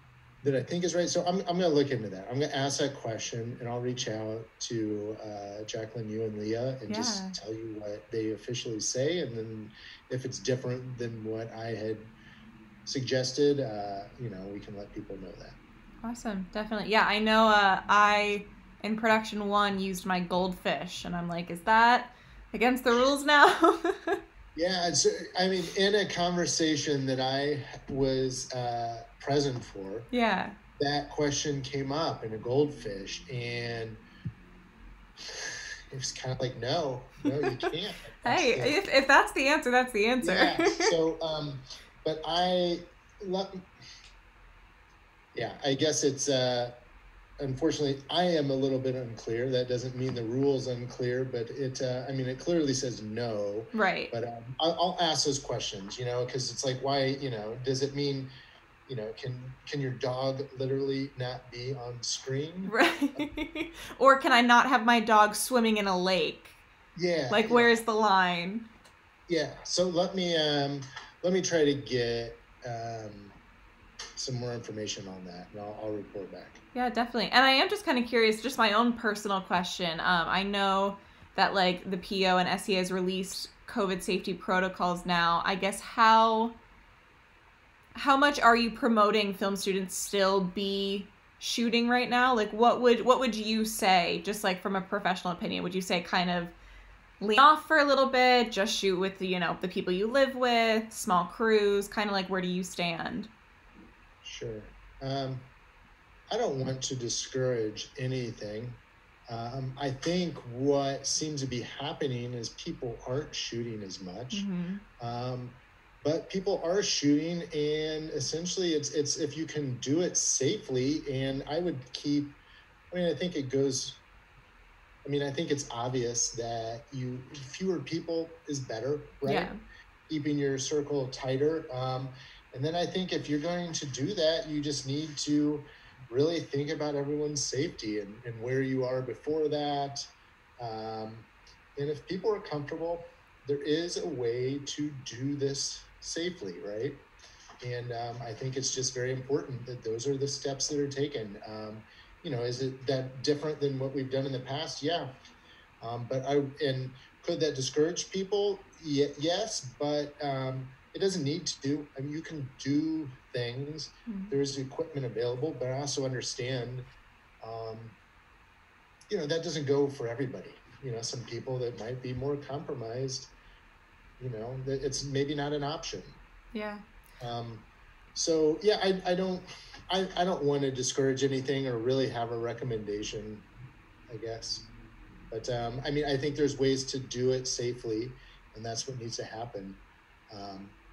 that I think is right. So I'm I'm going to look into that. I'm going to ask that question, and I'll reach out to uh, Jacqueline, you, and Leah, and yeah. just tell you what they officially say, and then if it's different than what I had suggested, uh, you know, we can let people know that. Awesome. Definitely. Yeah, I know. Uh, I in production one used my goldfish, and I'm like, is that against the rules now? yeah, it's. I mean, in a conversation that I was uh, present for, yeah, that question came up in a goldfish, and it was kind of like, no, no, you can't. hey, if if that's the answer, that's the answer. yeah. So, um, but I, yeah, I guess it's uh unfortunately, I am a little bit unclear. That doesn't mean the rule's unclear, but it, uh, I mean, it clearly says no. Right. But um, I'll, I'll, ask those questions, you know, because it's like, why, you know, does it mean, you know, can can your dog literally not be on screen? Right. or can I not have my dog swimming in a lake? Yeah. Like, yeah. where's the line? Yeah. So let me um, let me try to get um, some more information on that, and I'll, I'll report back. Yeah, definitely. And I am just kind of curious, just my own personal question. Um, I know that like the PO and SCA has released COVID safety protocols now. I guess how how much are you promoting film students still be shooting right now? Like what would what would you say, just like from a professional opinion, would you say kind of lean off for a little bit, just shoot with the, you know, the people you live with, small crews, kind of like where do you stand? Sure. Um I don't want to discourage anything. Um, I think what seems to be happening is people aren't shooting as much, mm-hmm. um, but people are shooting, and essentially, it's it's if you can do it safely. And I would keep. I mean, I think it goes. I mean, I think it's obvious that you fewer people is better, right? Yeah. Keeping your circle tighter, um, and then I think if you're going to do that, you just need to really think about everyone's safety and, and where you are before that. Um, and if people are comfortable, there is a way to do this safely, right? and um, I think it's just very important that those are the steps that are taken. Um, you know, is it that different than what we've done in the past? Yeah, um, but I and could that discourage people? Yes, but um, it doesn't need to. Do i mean, you can do things. Mm-hmm. There's equipment available, but I also understand. Um, you know, that doesn't go for everybody. You know, some people that might be more compromised. You know, that it's maybe not an option. Yeah. Um, so yeah, I, I don't I, I don't want to discourage anything or really have a recommendation, I guess. But um, I mean, I think there's ways to do it safely, and that's what needs to happen. Um,